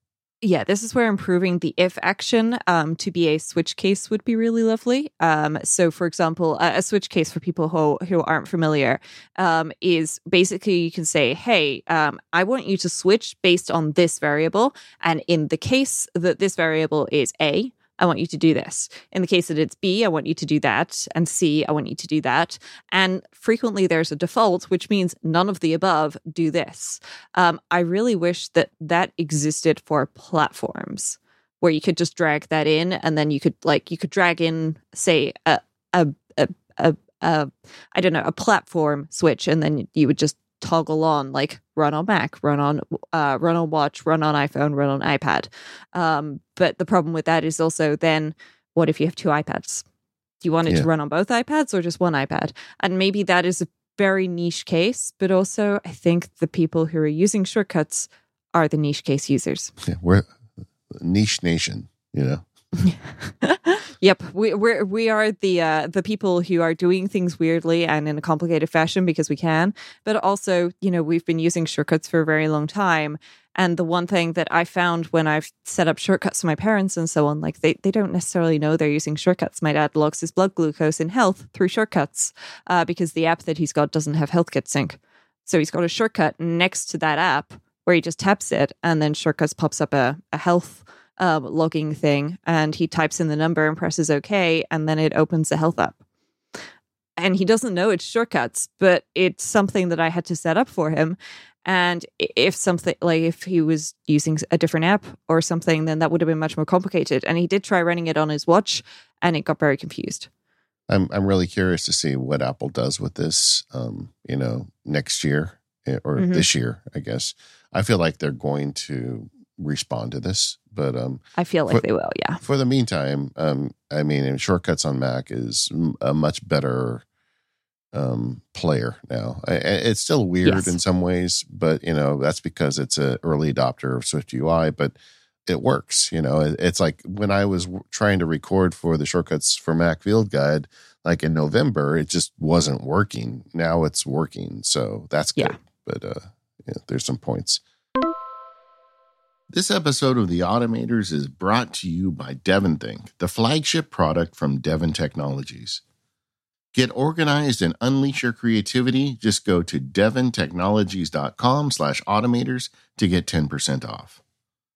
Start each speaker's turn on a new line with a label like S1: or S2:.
S1: yeah, this is where improving the if action um, to be a switch case would be really lovely. Um, so, for example, a, a, switch case for people who, who aren't familiar um, is basically you can say, hey, um, I want you to switch based on this variable. And in the case that this variable is A, I want you to do this. In the case that it's B, I want you to do that. And C, I want you to do that. And frequently there's a default, which means none of the above do this. Um, I really wish that that existed for platforms where you could just drag that in and then you could like, you could drag in, say, a, a, a, a, a I don't know, a platform switch, and then you would just toggle on like run on Mac, run on uh, run on watch, run on iPhone, run on iPad. Um, but the problem with that is also then what if you have two iPads? Do you want it
S2: Yeah.
S1: to run on both iPads or just one iPad? And maybe that is a very niche case, but also I think the people who are using shortcuts are the niche case users.
S2: Yeah, we're niche nation, you know.
S1: yep, we we're, we are the uh, the people who are doing things weirdly and in a complicated fashion because we can, but also you know we've been using shortcuts for a very long time. And the one thing that I found when I've set up shortcuts for my parents and so on, like they, they don't necessarily know they're using shortcuts. My dad logs his blood glucose in health through shortcuts uh, because the app that he's got doesn't have HealthKit sync. So he's got a shortcut next to that app where he just taps it and then shortcuts pops up a, a health um, logging thing and he types in the number and presses OK and then it opens the health app. And he doesn't know it's shortcuts, but it's something that I had to set up for him. And if something like if he was using a different app or something, then that would have been much more complicated. And he did try running it on his watch and it got very confused.
S2: I'm I'm really curious to see what Apple does with this. Um, you know, next year eh, or
S1: Mhm.
S2: this year, I guess. I feel like they're going to respond to this, but um,
S1: I feel like
S2: For-
S1: they will, yeah.
S2: for the meantime, um, I mean, shortcuts on Mac is a much better um player now. I, it's still weird
S1: Yes.
S2: in some ways, but you know that's because it's an early adopter of SwiftUI, but it works. You know, it's like when I was trying to record for the shortcuts for Mac Field Guide, like in November, it just wasn't working. Now it's working, so that's good.
S1: Yeah.
S2: But uh, yeah, there's some points. This episode of The Automators is brought to you by DevonThink, the flagship product from Devon Technologies. Get organized and unleash your creativity. Just go to devontechnologies.com slash automators to get 10% off.